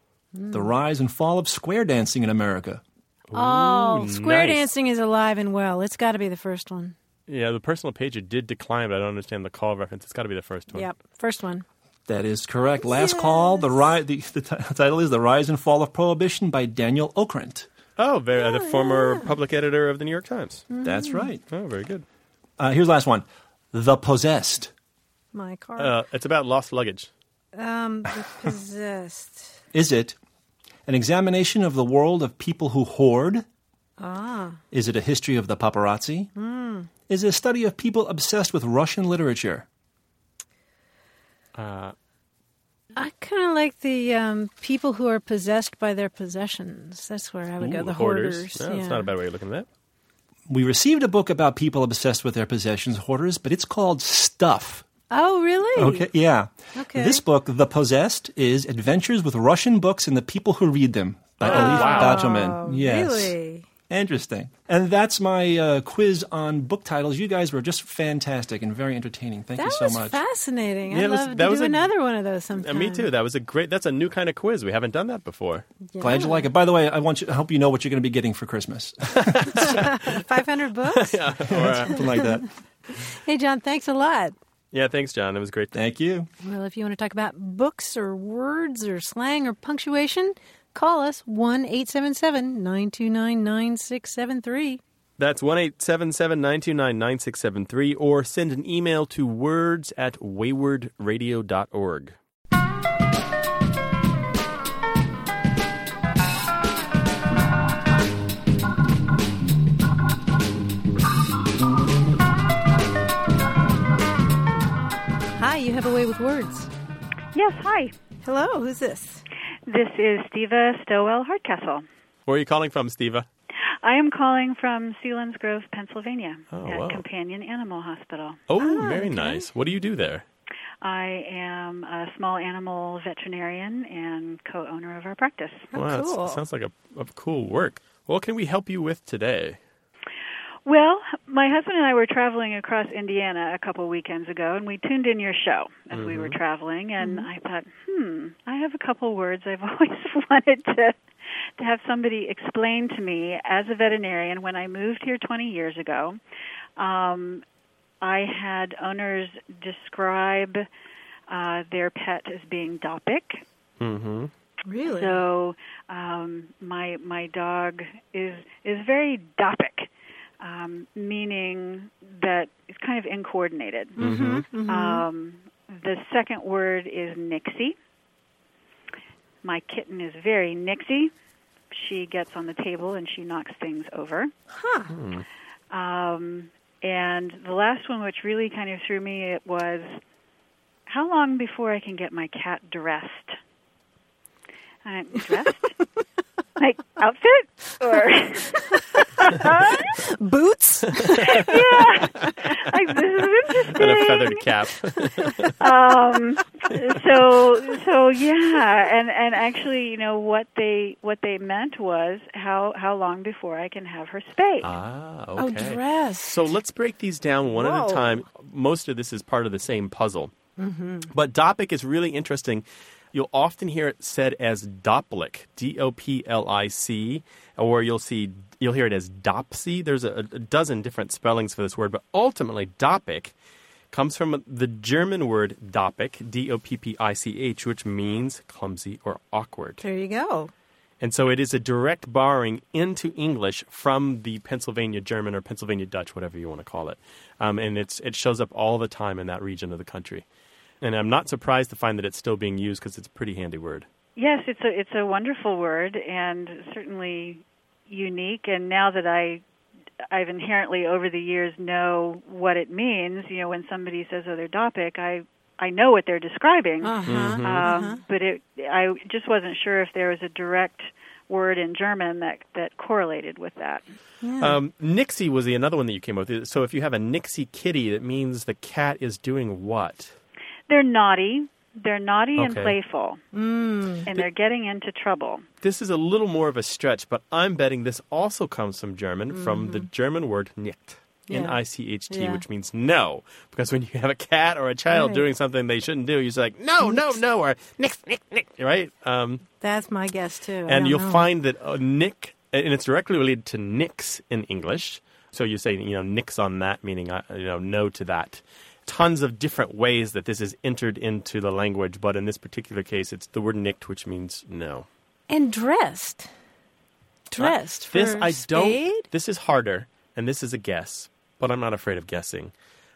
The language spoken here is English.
Hmm. the rise and fall of square dancing in America. oh, square nice. dancing is alive and well. It's got to be the first one. Yeah, the personal pager did decline, but I don't understand the call reference. It's got to be the first one. Yep, first one. That is correct. Last call. The, ri- the, the ti- title is The Rise and Fall of Prohibition by Daniel Okrent. Oh, very, the former public editor of the New York Times. That's right. Oh, very good. Uh, here's the last one The Possessed. My car. Uh, it's about lost luggage. um, the possessed. Is it an examination of the world of people who hoard? Ah, hmm. Is it a history of the paparazzi? Is it a study of people obsessed with Russian literature? Uh, I kind of like the um, people who are possessed by their possessions. That's where I would go. Ooh, The hoarders. No, yeah. It's not a bad way of looking at that. We received a book about people obsessed with their possessions, hoarders, but it's called Stuff. Oh, really? Okay, yeah. Okay. This book, The Possessed, is Adventures with Russian Books and the People Who Read Them by Elif wow. Badgelman. Yes. Oh, Really? Interesting. And that's my uh, quiz on book titles. You guys were just fantastic and very entertaining. Thank That you so was much. fascinating. Yeah, I'd it was- love that to was do a- another one of those sometime. And me too. That was a great. That's a new kind of quiz. We haven't done that before. Glad you like it. By the way, I want you I hope you know what you're going to be getting for Christmas. Five hundred books. uh, Something like that. Hey, John, thanks a lot. Yeah, thanks, John. It was great. Thank you. Well, if you want to talk about books or words or slang or punctuation, call us one eight seven seven nine two nine nine six seven three. That's 1-877-929-9673 or send an email to words at waywardradio.org. Hi, you have a way with words. Yes, hi. Hello, who's this? This is Steva Stowell Hardcastle. Where are you calling from, Steva? I am calling from Sealands Grove, Pennsylvania, Oh, at wow. Companion Animal Hospital. Oh, very nice. What do you do there? I am a small animal veterinarian and co owner of our practice. wow, that's- Oh, cool. sounds like a, a cool work. What can we help you with today? Well, my husband and I were traveling across Indiana a couple weekends ago, and we tuned in your show as we Mm-hmm. were Mm-hmm. traveling, and I thought, hmm, I have a couple words I've always wanted to to have somebody explain to me as a veterinarian when I moved here 20 years ago. Um, I had owners describe uh, their pet as being dopic, Mm-hmm. Really? so um, my my dog is is very dopic, um, meaning that it's kind of incoordinated. Um, the second word is nixie. My kitten is very nixie. She gets on the table and she knocks things over. Hmm. Um, and the last one, which really kind of threw me, it was how long before I can get my cat dressed? Uh, dressed? like outfit? Or Boots? like this is interesting. And a feathered cap. um, so so yeah, and and actually, you know what they what they meant was how how long before I can have her spayed. ah, oh, okay. dress. So let's break these down one at a Whoa. time. Most of this is part of the same puzzle. Mm-hmm. But Dopic is really interesting. You'll often hear it said as Doplic, D O P L I C, or you'll see you'll hear it as Dopsy. There's a, a dozen different spellings for this word, but ultimately Dopic comes from the German word Dopic, D O P P I C H, which means clumsy or awkward. there you go. And so it is a direct borrowing into English from the Pennsylvania German or Pennsylvania Dutch, whatever you want to call it. Um, and it's, it shows up all the time in that region of the country. And I'm not surprised to find that it's still being used because it's a pretty handy word. Yes, it's a it's a wonderful word and certainly unique. And now that I I've inherently over the years know what it means. You know, when somebody says "oh, they're dopic," I I know what they're describing. Uh-huh, Um, But it I just wasn't sure if there was a direct word in German that that correlated with that. Hmm. Um, Nixie was the another one that you came up with. So if you have a Nixie kitty, that means the cat is doing what? They're naughty. They're naughty and Okay. playful, mm. and they're getting into trouble. This is a little more of a stretch, but I'm betting this also comes from German, from the German word nicht, Mm-hmm. Yeah. N I C H T, Yeah. which means no. Because when you have a cat or a child Right. doing something they shouldn't do, you're just like, no, no, no, or nick, nick, nick, right? Um, That's my guess, too. I and don't you'll know. find that uh, nick, and it's directly related to nicks in English. So you say, you know, nicks on that, meaning, uh, you know, no to that. Tons of different ways that this is entered into the language, but in this particular case, it's the word nicked, which means no. And dressed. Dressed. for Uh, This I spade? don't. This is harder, and this is a guess, but I'm not afraid of guessing.